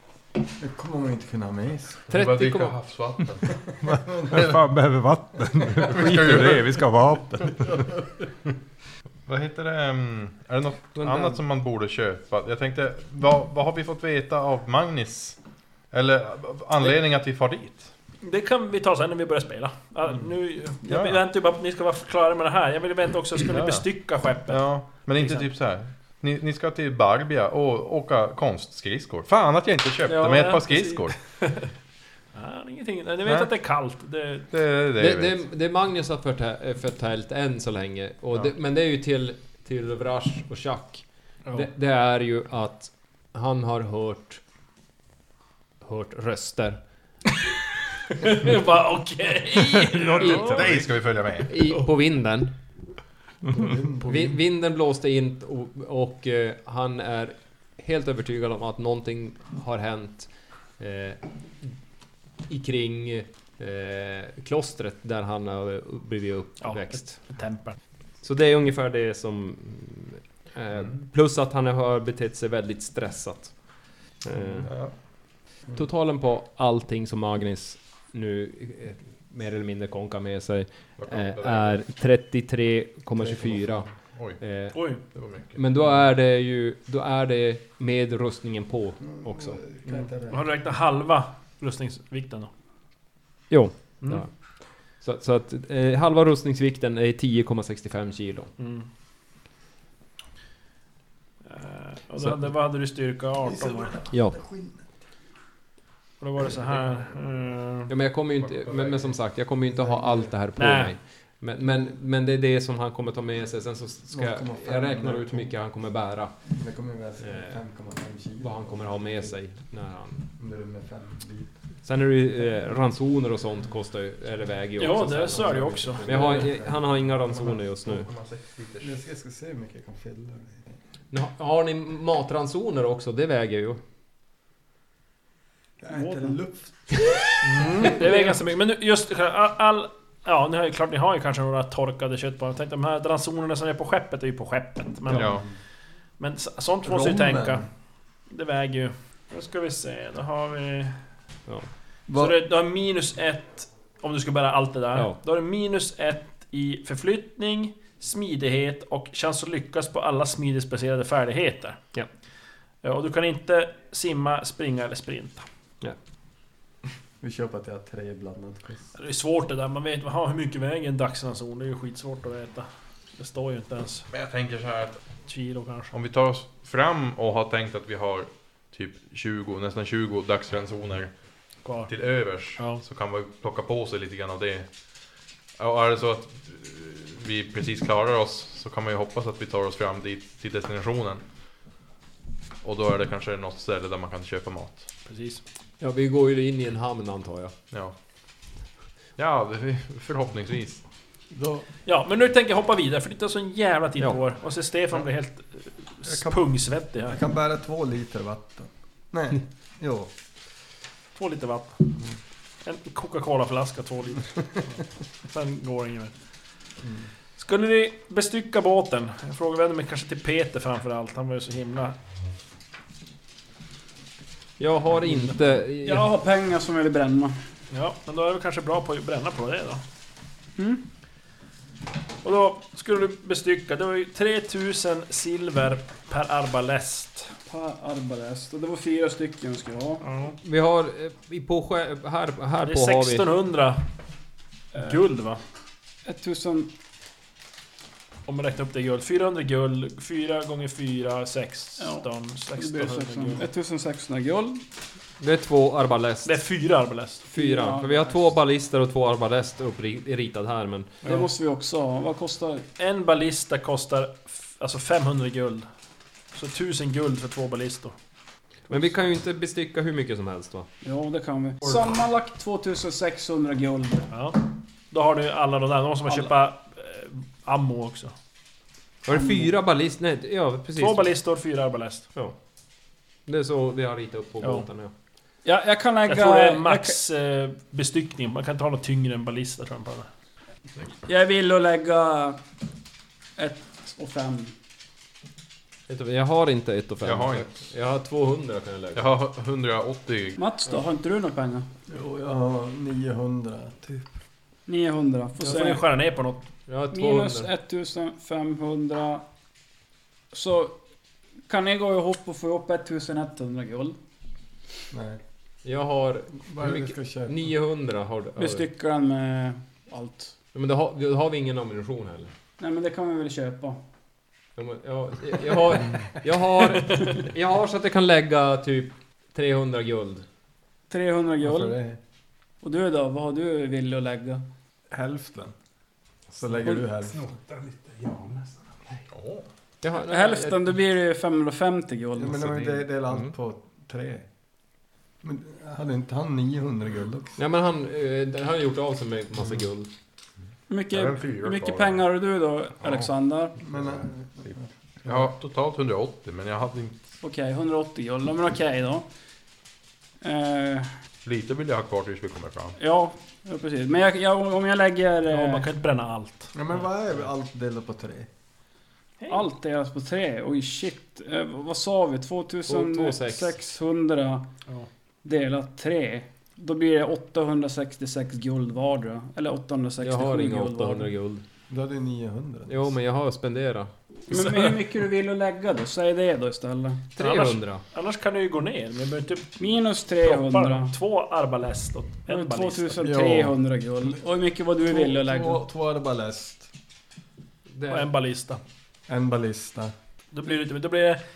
Det kommer man inte kunna ha med sig. Du bara 30 dricka komma... havsvatten. Vem fan behöver vatten? Skit i det, vi ska ha vapen. Vad heter det? mm, Är det något Den där- annat som man borde köpa? Jag tänkte, vad, vad har vi fått veta av Magnus? Eller anledningen att vi far dit? Det kan vi ta sen när vi börjar spela. Ja, nu, jag Mm. Ja. väntar ju bara på att ni ska vara klara med det här. Jag vill vänta också, ska ni Ja. bestycka skeppet? Ja, men inte Exakt. typ så här. Ni, ni ska till Barbia och åka konstskridskor. Fan att jag inte köpte Ja, mig ett ja, par precis. skridskor. Nej, ingenting. Nej, Ni vet Nej. att det är kallt. Det, Det är det, Det, jag vet. det, det Magnus har eh, förtä- förtäljt än så länge. Och Ja. det, men det är ju till, till Vrash och Chuck. ja. Det, det är ju att han har hört... Hört röster. Jag bara okej. Dig ska vi följa med. I, på vinden. Vi- Vinden blåste in och, och eh, han är helt övertygad om att någonting har hänt eh, i kring eh, klostret där han har blivit uppväxt. Tempel. Så det är ungefär det som... Eh, plus att han har betett sig väldigt stressat. Eh, Ja. totalen på allting som Agnes nu eh, mer eller mindre konkar med sig eh, är 33,24. Oj, Eh, Oj. det var mycket. men då är det ju, då är det med rustningen på också. Kan inte det. Har du räknat halva rustningsvikten då? Jo. Mm. Ja. Så, så att eh, halva rustningsvikten är 10,65 kilo. Mm. Eh, och då Så- hade, vad hade du styrka 18 va? Ja. Och då var det så här. eh, ja men jag kommer ju inte, men, men som sagt, jag kommer ju inte ha allt det här på Nej. mig. Men, men, men det är det som han kommer ta med sig. Sen så ska jag, jag räknar ut hur mycket han kommer bära. Det kommer ju vara så Eh, 5,5 kilo. Vad han kommer ha med sig när han Om det är med fem bit. Sen är det ju eh, ransoner och sånt kostar ju, eller väger ju Ja, också. det sen. så är det ju också. Men jag har, eh, han har inga ransoner just nu. Jag ska, jag ska se hur mycket jag kan fylla. nu. har- Har ni matransoner också? Det väger ju. Jag äter luft. Det väger ganska mycket. Men nu, just all... all ja, ni har ju, klart ni har ju kanske några torkade köttbullar. Jag tänkte de här ransonerna som är på skeppet är ju på skeppet. Men, Ja. men så- sånt måste ju Rommen. tänka. Det väger ju. Nu ska vi se, då har vi... Så Vad- det, du har minus ett om du ska bära allt det där. Ja. Då har du minus ett i förflyttning, smidighet och chans att lyckas på alla smidighetsbaserade färdigheter. Ja. Ja, Och du kan inte simma, springa eller sprinta. Vi kör på att jag har tre blandat kost. Det är svårt det där, man vet aha, hur mycket väger en dagsranson? Det är ju skitsvårt att veta. Det står ju inte ens Men jag tänker så här att kilo kanske. Om vi tar oss fram och har tänkt att vi har typ 20, nästan 20 dagsransoner kvar. till övers Ja. så kan man plocka på sig lite grann av det. Och är det så att eh, vi precis klarar oss så kan man ju hoppas att vi tar oss fram dit till destinationen. Och då är det kanske något ställe där man kan köpa mat. Precis. Ja, vi går ju in i en hamn antar jag. Ja, ja det- förhoppningsvis. Då, Ja, men nu tänker jag hoppa vidare för det tar sån jävla tid Ja. på år. Och så Stefan blir helt Jag eh, kan- pungsvettig här. jag kan bära två liter vatten. Nej, jo. Två liter vatten. En Coca-Cola-flaska, två liter. Sen går det inget mer. Skulle ni bestycka båten? Jag frågar vänder mig kanske till Peter framförallt. Han var ju så himla... Jag har Mm. inte... Mm. Jag har pengar som jag vill bränna. Ja, men då är det kanske bra på att bränna på det då. Mm. Och då skulle du bestycka. Det var ju 3000 silver per arbalest. Per arbalest. Och det var fyra stycken ska jag ha. Vi har... eh, i- På, skär- här, här Det på har är vi... 1600 guld va? 1000... Om man räknar upp det i guld. 400 guld, 4 gånger 4, 16, Ja, Det blir 1600 1600. guld. 1600 guld. Det är två arbalest. Det är fyra arbalest. Fyra. För vi har två ballister och två arbalest uppritad här men... Det måste vi också ha. Vad kostar... En ballista kostar f- alltså 500 guld. Så 1000 guld för två ballistor. Men vi kan ju inte bestycka hur mycket som helst va? Ja, det kan vi. Sammanlagt 2600 guld. Ja. Då har du alla de där. Då måste man Alla. köpa eh, ammo också. Var det fyra ballist? Nej, ja precis. Mm. Två ballistor, fyra arbalest. Det är så vi har ritat upp på Ja. båten ja. Ja, jag kan lägga... Jag tror det är max eh, bestyckning. Man kan inte ha något tyngre än ballista tror jag. på den här. Jag, jag vill att lägga... ett och fem. Ett och- Jag har inte ett och fem. Jag har inte. Jag har 200 kan jag lägga. Jag har 180. Mats då? Har inte du några pengar? Jo, jag har 900 typ. 900. Får Då får ni se. skära ner på något. Jag har 200. Minus 1500. Så kan ni gå ihop och få ihop 1100 guld. Nej. Jag har Vad är det vi mycket- ska köpa? 900 har du. Bestycka den med allt. Ja, men då har, då har vi ingen ammunition heller. Nej men det kan vi väl köpa. Ja, men Jag, jag, har, jag, har, jag har så att jag kan lägga typ 300 guld. 300 Varför guld. det? Och du då? Vad har du vill att lägga? Hälften. Så lägger du hälften. Jag har, Hälften, då blir det ju 550 Ja, guld. men Ja, det, det, delar Mm. allt på tre. Men hade inte han 900 guld också? Nej men han, eh, han har gjort av sig med massa guld. Hur Jag har en mycket, fyra hur mycket kvar. pengar har du då, Ja. Alexander? Men, eh, Jag har totalt 180 men jag hade inte... Okej, 180 guld. Ja, Men okej då. Eh, Lite vill jag ha kvar tills vi kommer fram. ja, ja, precis. Men jag, jag, om jag lägger... Ja, man Eh, kan inte bränna allt. ja, men vad är allt delat på tre? allt delas på tre. Oj shit. Eh, vad sa vi? 2600 Ja. delat tre. Då blir det 866 guld vardera. Eller 867 Jag har inga guld vardera. 800 guld. Du hade ju 900. Jo men jag har spenderat. Men, men hur mycket du vill att lägga då? Säg det då istället. 300. Annars kan du ju gå ner. Men du behöver inte Minus proppa 300. två arbalest och en ballista. 2300 guld. Och hur mycket vad du vill att lägga? Två, två arbalest. Det Och en är, ballista. En ballista. Då blir det, då blir det